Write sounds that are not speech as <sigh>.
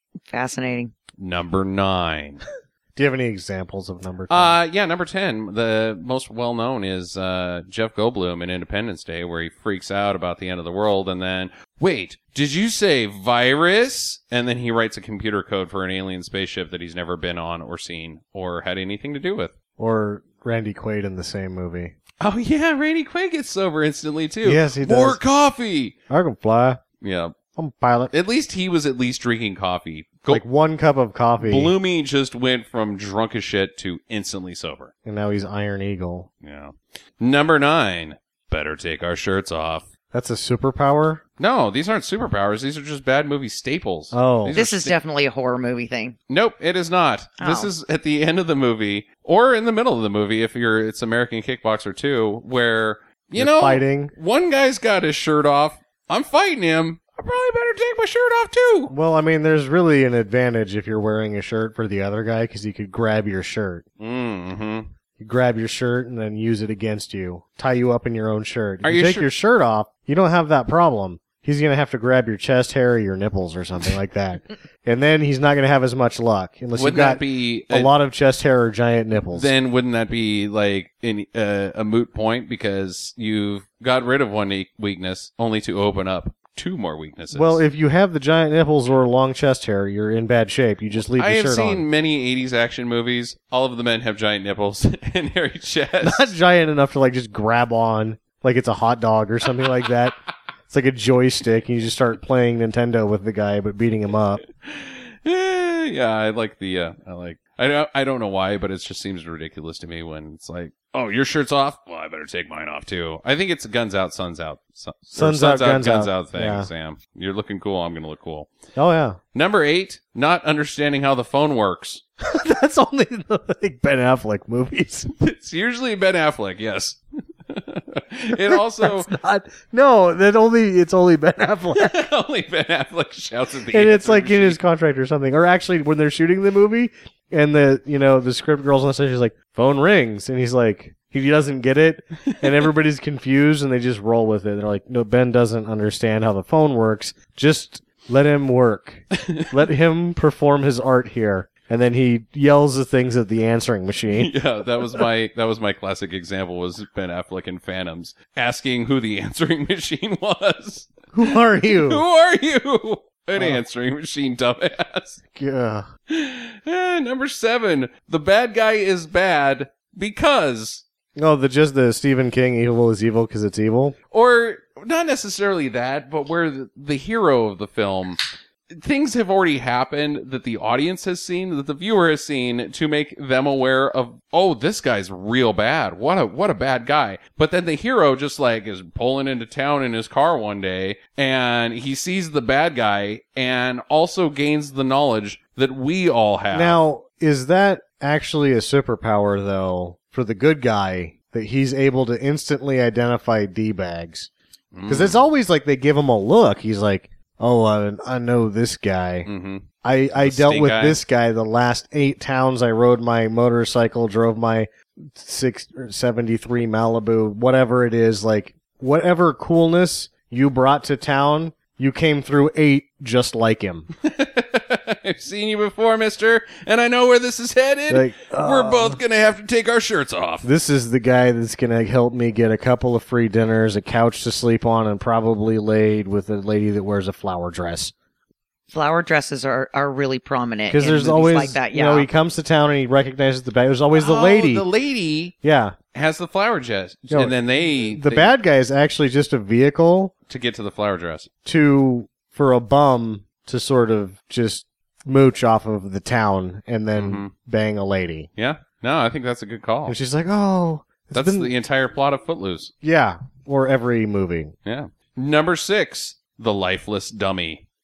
fascinating. Number 9. Do you have any examples of number 10? Uh, yeah, number 10, the most well known is uh, Jeff Goldblum in Independence Day, where he freaks out about the end of the world and then, wait, did you say virus? And then he writes a computer code for an alien spaceship that he's never been on or seen or had anything to do with. or Randy Quaid in the same movie? Oh, yeah, Randy Quaid gets sober instantly, too. Yes, he does. More coffee. I can fly. Yeah, I'm a pilot. at least he was at least drinking coffee. Go- like one cup of coffee, Bloomy just went from drunk as shit to instantly sober. and now he's Iron Eagle. Yeah. Number nine, better take our shirts off. That's a superpower. No, these aren't superpowers. These are just bad movie staples. Oh. These are This is sta- definitely a horror movie thing. Nope, it is not. This Oh. is at the end of the movie or in the middle of the movie if you're it's American Kickboxer 2 where you You're know fighting. one guy's got his shirt off. I'm fighting him. I probably better take my shirt off too. Well, I mean, there's really an advantage if you're wearing a shirt for the other guy because he could grab your shirt. Mm-hmm. Mhm. You grab your shirt and then use it against you. Tie you up in your own shirt. If Are you, you take sure- your shirt off, you don't have that problem. He's gonna have to grab your chest hair or your nipples or something like <laughs> that, and then he's not gonna have as much luck unless Wouldn't you've got that be a lot of chest hair or giant nipples. Then wouldn't that be like in, uh, a moot point because you've got rid of one e- weakness only to open up two more weaknesses? well, if you have the giant nipples or long chest hair, you're in bad shape. You just leave I your have shirt seen on. <laughs> many 80s action movies. All of the men have giant nipples <laughs> and hairy <laughs> chests. Not giant enough to like just grab on like it's a hot dog or something like <laughs> that. It's like a joystick, and you just start playing Nintendo with the guy, but beating him up. Eh, yeah, I like the. Uh, I like. I don't. I don't know why, but it just seems ridiculous to me when it's like, "Oh, your shirt's off. Well, I better take mine off too." I think it's guns out, suns out, sun, or Suns out, guns guns out. out thing. Yeah. Sam, you're looking cool. I'm gonna look cool. Oh yeah, Number eight, not understanding how the phone works. <laughs> <laughs> that's only the like, Ben Affleck movies. It's usually Ben Affleck. Yes. <laughs> <laughs> it also It's <laughs> not- no, that only it's only Ben Affleck. <laughs> only Ben Affleck shouts at the. and it's answer like in machine. his contract or something. Or actually, when they're shooting the movie, and the you know the script girls on stage is like, "Phone rings," and he's like, he doesn't get <laughs> it, and everybody's confused, and they just roll with it. They're like, "No, Ben doesn't understand how the phone works. Just let him <laughs> work. let him perform his art here." And then he yells the things at the answering machine. yeah, that was my that was my classic example was Ben Affleck in Phantoms asking who the answering <laughs> machine was. <laughs> Who are Who <laughs> you? are you? An Oh. answering machine, dumbass. <laughs> Ugh. Eh, number seven, the bad guy is bad because, Oh, the just the Stephen King evil is evil because it's evil. or not necessarily that, but where the, the hero of the film. Things have already happened that the audience has seen, that the viewer has seen, to make them aware of. Oh, this guy's real bad. What a what a bad guy. But then the hero just like is pulling into town in his car one day, and he sees the bad guy, and also gains the knowledge that we all have. Now, is that actually a superpower though for the good guy that he's able to instantly identify d bags? Because Mm. it's always like they give him a look. He's like, "Oh, I, I know this guy. hmm I I The dealt stink with eye. this guy the last eight towns I rode my motorcycle, drove my six or seventy three Malibu, whatever it is. Like whatever coolness you brought to town." You came through eight just like <laughs> him. <laughs> I've seen you before, mister, and I know where this is headed. Like, We're "Oh." both going to have to take our shirts off. This is the guy that's going to help me get a couple of free dinners, a couch to sleep on, and probably laid with a lady that wears a flower dress. flower dresses are, are really prominent. Because in there's movies always, like that. Yeah, you know, he comes to town and he recognizes the bad. There's always the Oh, lady. The lady yeah, has the flower dress, No, and then they the they- bad guy is actually just a vehicle to get to the flower dress. to for a bum to sort of just mooch off of the town and then Mhm. bang a lady. Yeah, no, I think that's a good call. And she's like, "Oh, it's That's been- the entire plot of Footloose. yeah." Or every movie, Yeah. Number six, the lifeless dummy,